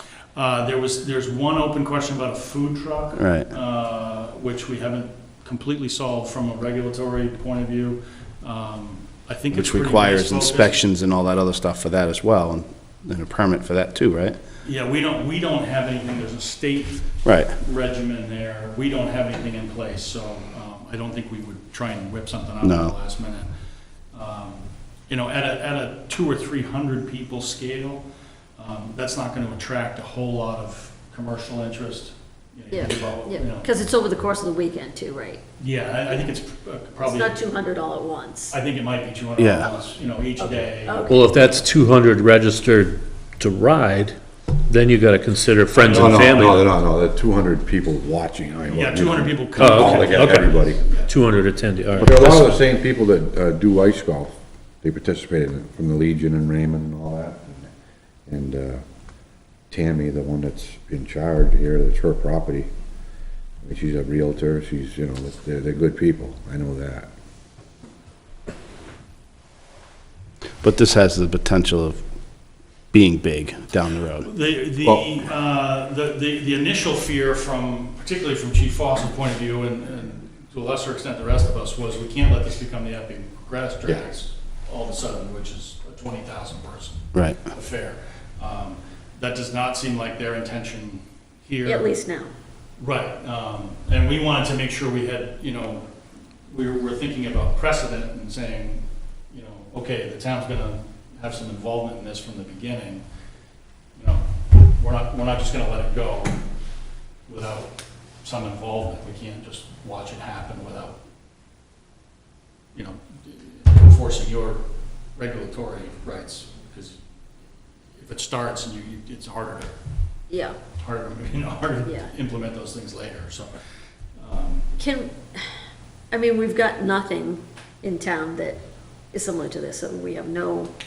Uh, there was, there's one open question about a food truck. Right. Uh, which we haven't completely solved from a regulatory point of view. Um, I think it's Which pretty requires nice focus. inspections and all that other stuff for that as well, and, and a permit for that too, right? Yeah, we don't, we don't have anything, there's a state Right, regimen there, we don't have anything in place, so, um, I don't think we would try and whip something up at the No. last minute. Um, You know, at a, at a two or three hundred people scale, um, that's not gonna attract a whole lot of commercial interest. You know, you Yeah, think about what- yeah, you know. because it's over the course of the weekend too, right? Yeah, I, I think it's uh, It's probably, not I two hundred all at once. think it might be two hundred Yeah. dollars, you know, each day. Okay. Well, if that's 200 registered to ride, then you got to consider friends No, and Oh, no, No, family. no, no, there are 200 people watching. I mean, Yeah, what- two hundred people Oh, All come. okay. together, everybody. 200 attendee, all But there are a lot right. of the same people that uh, do ice golf. They participate in it, from the Legion and Raymond and all that. And uh, Tammy, the one that's in charge here, that's her property. I mean, She's a Realtor, she's, you know, they're, they're good people, I know that. but this has the potential of being big down the road. The, the, Well- uh, the, the the initial fear from, particularly from Chief Fawcett's point of view and, and to a lesser extent the rest of us, was we can't let this become the epic grass drags all of a sudden, which is a twenty thousand person Right, affair. Um, That does not seem like their intention here. At least now. Right, um, and we wanted to make sure we had, you know, we were, we're thinking about precedent and saying, you know, okay, the town's gonna have some involvement in this from the beginning. You know, we're not, we're not just gonna let it go without some involvement. We can't just watch it happen without, you know, enforcing your regulatory rights. Because if it starts and you, you- it's harder to Yeah. harder, you know, harder Yeah. to implement those things later, so. um, Can, I mean, we've got nothing in town that is similar to this, so we have no.